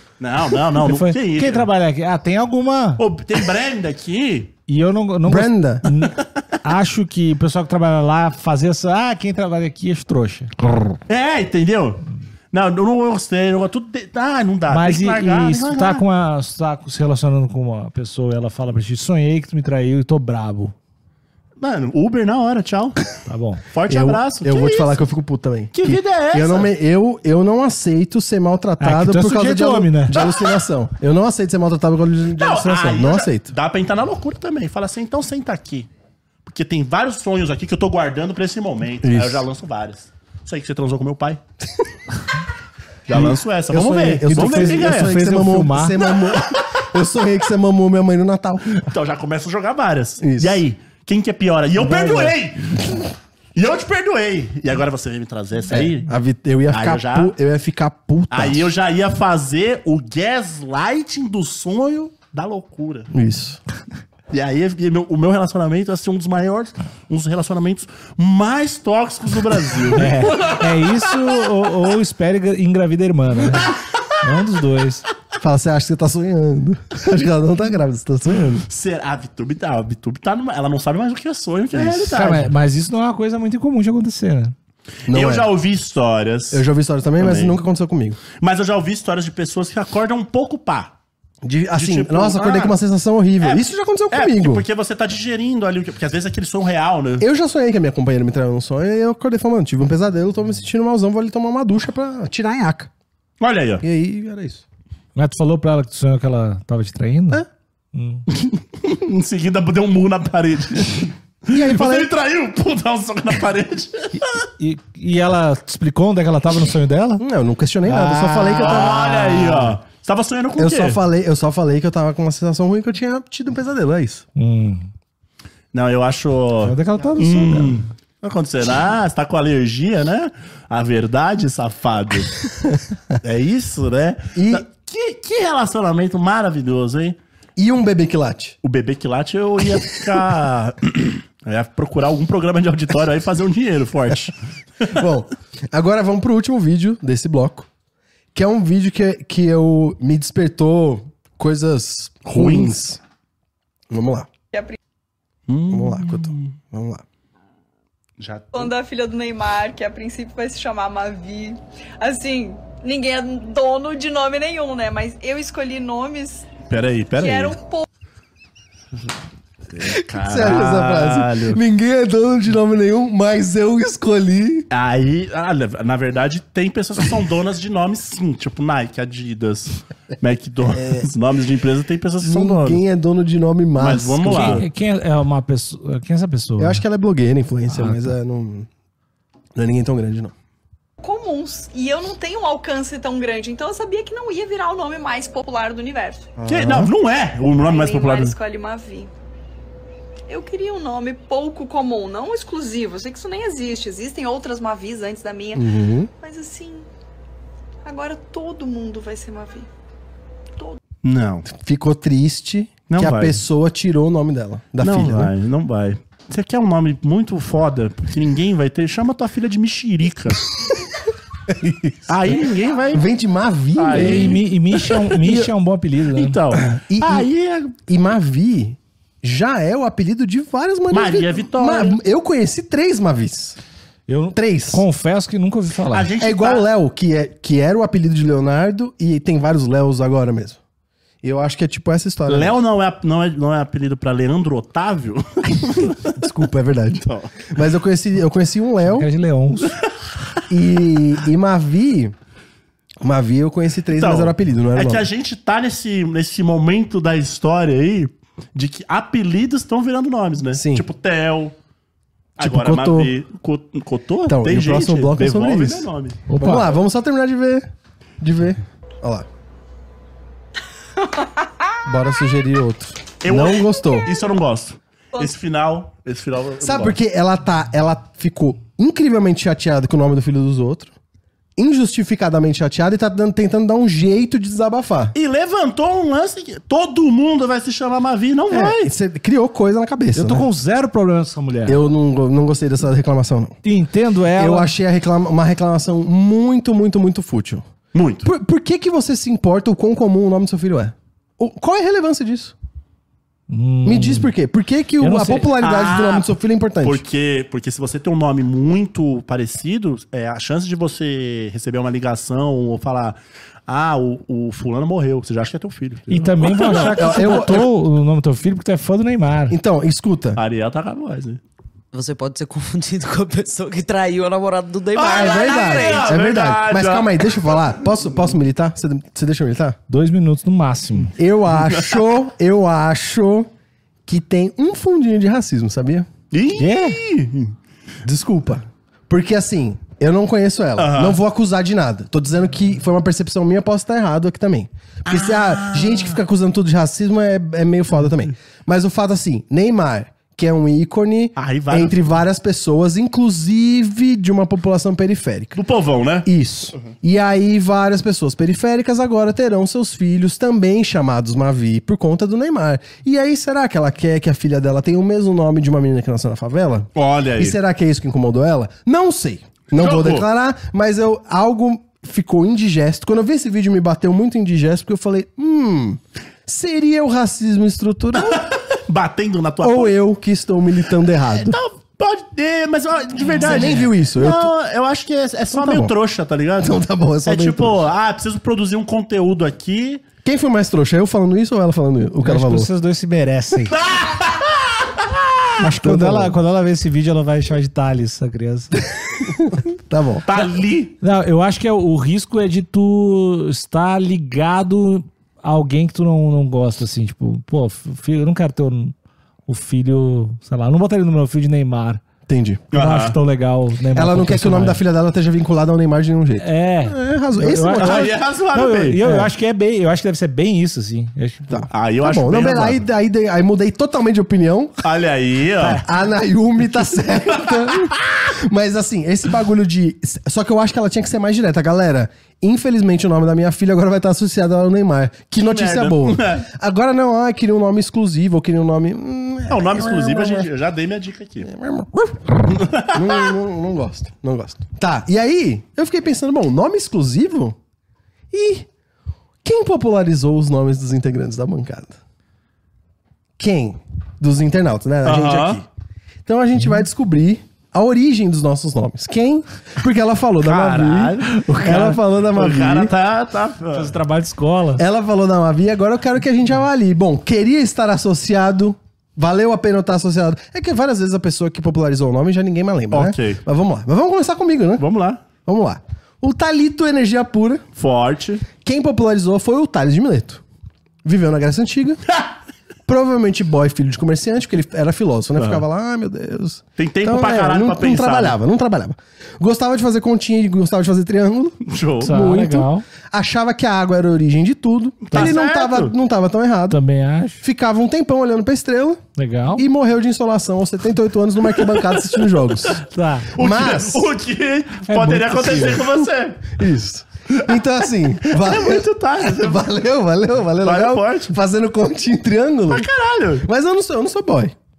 Não, não, não. Ele não foi- que é isso, Quem cara. trabalha aqui? Ah, tem alguma. Ô, tem Brenda aqui. E eu não, não gost- Brenda. N- acho que o pessoal que trabalha lá fazer essa. Ah, quem trabalha aqui é trouxa. É, entendeu? Não, eu não gostei. Eu, tudo de- Ah, não dá. Mas tem que e, largar, né? tem e que se tu tá, largar. com a, se tu tá se relacionando com uma pessoa e ela fala pra ti: sonhei que tu me traiu e tô brabo. Mano, Uber na hora, tchau. Tá bom. Forte eu, abraço. Eu Que vou te isso? falar que eu fico puto também. Que vida é essa? Eu não, me- eu, eu não aceito ser maltratado É, que tu é por causa sujeito de, alu- homem, né? de alucinação. Eu não aceito ser maltratado por causa de alucinação. aí Não já- aceito. Dá pra entrar na loucura também. Fala assim, então senta aqui. Porque tem vários sonhos aqui que eu tô guardando pra esse momento. Aí Isso. eu já lanço vários. Isso aí que você transou com meu pai. já lanço essa. Então Vamos sonhei- ver. Eu Vamos ver sonhei quem eu ganha. sonhei que Fez você eu mamou. filmar. Você mamou. Eu sonhei que você mamou minha mãe no Natal. Então já começa a jogar várias. Isso. E aí? Quem que é pior? E eu Vai, perdoei! E eu te perdoei! E agora você vem me trazer É. essa aí? A Vi- eu, ia Aí ficar eu já- pu- eu ia ficar puta. Aí eu já ia fazer o gaslighting do sonho da loucura. Isso. E aí e meu- o meu relacionamento ia ser um dos maiores, um dos relacionamentos mais tóxicos do Brasil. É, é isso ou, ou espere gra- engravida a irmã, né? É um dos dois. Fala, você acha que você tá sonhando. Acho que ela não tá grávida, você tá sonhando. Será? A Vitube tá, a Vitube tá numa, ela não sabe mais o que é sonho, o que é Cara, mas, realidade. mas isso não é uma coisa muito incomum de acontecer, né? Não eu é. já ouvi histórias, Eu já ouvi histórias também, mas Também. nunca aconteceu comigo. mas eu já ouvi histórias de pessoas que acordam um pouco pá. De- assim, tipo, nossa, acordei ah, com uma sensação horrível. É, Isso já aconteceu é, comigo. Porque você tá digerindo ali, o que- porque às vezes é aquele sonho real, né? Eu já sonhei que a minha companheira me traiu num sonho e eu acordei falando, tive um pesadelo, tô me sentindo malzão, vou ali tomar uma ducha pra tirar a nhaca. Olha aí, ó. E aí era isso. Mas tu falou pra ela que tu sonhou que ela tava te traindo? Em seguida deu um murro na parede. E aí Você me falei, traiu! Pum, dá um soco na parede. E, e ela te explicou onde é que ela tava no sonho dela? então- não, eu não questionei nada, eu só falei que eu tava. Olha aí, ó. Você tava sonhando com o Eu Ah, quê? só, falei, eu só falei que eu tava com uma sensação ruim que eu tinha tido um pesadelo, é isso. Hum. Não, eu acho. Onde é que ela tava no sonho Hum. dela? Não acontecerá, você tá com alergia, né? A verdade, safado. é isso, né? E- Tá- Que, que relacionamento maravilhoso, hein? E um bebê que late. O bebê que late, eu ia ficar. eu ia procurar algum programa de auditório aí e fazer um dinheiro forte. Bom, agora vamos pro último vídeo desse bloco, que é um vídeo que, que eu me despertou coisas ruins. Vamos lá. Vamos lá, Couto. Vamos lá. Já. Falando da filha do Neymar, que a princípio vai se chamar Mavi. Assim, ninguém é dono de nome nenhum, né? Mas eu escolhi nomes Peraí, que um peraí. eram poucos. Sério essa frase? Caralho. Ninguém é dono de nome nenhum, mas eu escolhi. Aí, olha, na verdade, tem pessoas que são donas de nomes sim, tipo Nike, Adidas, McDonald's, nomes de empresa, tem pessoas que são donas. É. Ninguém é dono de nome, mas. Mas vamos lá. Quem, quem é uma pessoa? Quem é essa pessoa? Eu acho que ela é blogueira, Ah, influencer, mas tá. é, não, não é ninguém tão grande, não. comuns. E eu não tenho um alcance tão grande. Então eu sabia que não ia virar o nome mais popular do universo. Que- Ah. Não, não é o nome mais Neymar popular do escolhe Mavi. Eu queria um nome pouco comum, não exclusivo. Eu sei que isso nem existe. Existem outras Mavis antes da minha. Uhum. Mas assim, agora todo mundo vai ser Mavi. Não. Ficou triste Não que a vai. pessoa tirou o nome dela, da não filha, né? vai, não vai. Você quer um nome muito foda que ninguém vai ter? Chama tua filha de mexerica. Aí ninguém vai. Vem de Mavi, Aí- né? E, Mi- e Mish, é um, Mish é um bom apelido, né? Então. E- aí é. E Mavi já é o apelido de várias maneiras. Maria é Vitória. eu conheci três Mavis. eu Três. confesso que nunca ouvi falar. A gente É igual tá- o Léo, que, é, que era o apelido de Leonardo e tem vários Léos agora mesmo. Eu acho que é tipo essa história. Léo não é, não, é, não é apelido pra Leandro Otávio? Desculpa, é verdade. Então. Mas eu conheci, eu conheci um Léo Cara de leões. e, e Mavi. Mavi eu conheci três, Então, mas era o apelido, não era é o que nome. a gente tá nesse, nesse momento da história aí de que apelidos estão virando nomes, né? Sim. Tipo Theo. Tipo agora Cotô. Mavi. Co- Cotô? Então, e o próximo bloco é sobre Devolve isso. meu nome. Opa. Vamos lá, vamos só terminar de ver. De ver. Olha lá. Bora sugerir outro. Eu- não gostou. Isso eu não gosto. Esse final, esse final. eu não Sabe gosto. por que ela tá. Ela ficou incrivelmente chateada com o nome do filho dos outros. Injustificadamente chateada e tá dando- tentando dar um jeito de desabafar. E levantou um lance que todo mundo vai se chamar Mavi, não É, vai. você criou coisa na cabeça. Eu tô né? com zero problema com essa mulher. Eu não, go- não gostei dessa reclamação, não. entendo ela. Eu achei a reclama- uma reclamação muito, muito, muito fútil. Muito. Por, por que, que você se importa o quão comum o nome do seu filho é? O- qual é a relevância disso? Me diz por quê. Por que, que Hum. Eu o- não a sei. popularidade do Ah, nome do seu filho é importante? Porque, porque se você tem um nome muito parecido, é, a chance de você receber uma ligação ou falar, ah, o, o fulano morreu, você já acha que é teu filho. E também vão achar que eu- você eu- botou o nome do teu filho porque tu é fã do Neymar. Então, escuta. A Ariel tá com a voz, né? Você pode ser confundido com a pessoa que traiu a namorada do Neymar. Ah, é lá na verdade. frente. É verdade. Mas calma aí, deixa eu falar. Posso, posso militar? Você você deixa eu militar? Dois minutos no máximo. Eu acho, eu acho que tem um fundinho de racismo, sabia? Ih! É. Desculpa. Porque assim, eu não conheço ela. Não vou acusar de nada. Tô dizendo que foi uma percepção minha, posso estar errado aqui também. Porque se Ah. a gente que fica acusando tudo de racismo é, é meio foda também. Mas o fato assim, Neymar, que é um ícone Aí vai- entre várias pessoas, inclusive de uma população periférica. Do povão, né? Isso. E aí, várias pessoas periféricas agora terão seus filhos também chamados Mavi por conta do Neymar. E aí, será que ela quer que a filha dela tenha o mesmo nome de uma menina que nasceu na favela? Olha aí. E será que é isso que incomodou ela? Não sei. Não Jogou. vou declarar, mas eu algo ficou indigesto. Quando eu vi esse vídeo, me bateu muito indigesto, porque eu falei: hum, seria o racismo estrutural Batendo na tua ou eu que estou militando errado? Não, tá, pode ter, mas ó, de verdade. Você nem viu isso, eu Não, eu, acho que é, é só tá meio bom. trouxa, tá ligado? Então tá bom, é é só meio tipo, ah, preciso produzir um conteúdo aqui. Quem foi mais trouxa? Eu falando isso ou ela falando o que Eu ela acho que falou? vocês dois se merecem. Acho que quando Então tá ela, bom. quando ela vê esse vídeo, ela vai chamar de Thales, essa criança. Tá bom. Tá ali. Não, eu acho que é- o risco é de tu estar ligado a alguém que tu não, não gosta, assim, tipo, pô, f- filho, eu não quero ter o, o filho, sei lá, eu não botaria no meu filho de Neymar. Entendi. Eu Não Aham. acho tão legal. o Neymar Ela não como quer que o nome da personagem. filha dela esteja vinculado ao Neymar de nenhum jeito. É. É, razão. Eu- Esse eu- motivo- eu- Aí é razoável, Não, eu, bem. eu, eu acho que é bem, eu acho que deve ser bem isso, assim. Eu acho que- Aí eu Tá acho bom. Não, bem beleza. aí, tá- razoável. aí, aí mudei totalmente de opinião. Olha aí, ó. A Nayumi tá certa. Mas assim, esse bagulho de. Só que eu acho que ela tinha que ser mais direta, galera. Infelizmente, o nome da minha filha agora vai estar associado ao Neymar. Que notícia merda. boa. Agora não, ah, eu queria um nome exclusivo, eu queria um nome. hum, É, o nome exclusivo, a gente, eu já dei minha dica aqui. É, não, não, não gosto, não gosto. Tá, e aí eu fiquei pensando, bom, nome exclusivo? E quem popularizou os nomes dos integrantes da bancada? Quem? Dos internautas, né? A gente Aham. aqui. Então a gente vai descobrir a origem dos nossos nomes. Quem? Porque ela falou da Mavi. Caralho. O cara, ela falou da Mavi. O cara tá. tá Fazer trabalho de escola. Ela falou da Mavi, agora eu quero que a gente avalie. Bom, queria estar associado. Valeu a pena eu estar associado. É que várias vezes a pessoa que popularizou o nome já ninguém mais lembra, Ok. né? Mas vamos lá. Mas vamos começar comigo, né? Vamos lá. Vamos lá. O Talito Energia Pura, Forte. quem popularizou foi o Thales de Mileto. Viveu na Grécia Antiga. Provavelmente boy, filho de comerciante, porque ele era filósofo, né? Ficava lá, ai meu Deus. Tem tempo pra né, caralho não, pra pensar, Não trabalhava, não trabalhava. Gostava de fazer continha e gostava de fazer triângulo. Show. Tá, muito. legal. Achava que a água era a origem de tudo. Ah, Tá ele não certo. tava, não tava tão errado. Também acho. Ficava um tempão olhando pra estrela Legal. e morreu de insolação aos 78 anos numa arquibancada assistindo jogos. Tá. O Mas- que, o que É poderia muito acontecer com você? Isso. Então, assim, É valeu, muito tarde. valeu, valeu, valeu. Vai legal. forte. Fazendo conte em triângulo. Pra caralho. Mas eu não sou, eu não sou boy.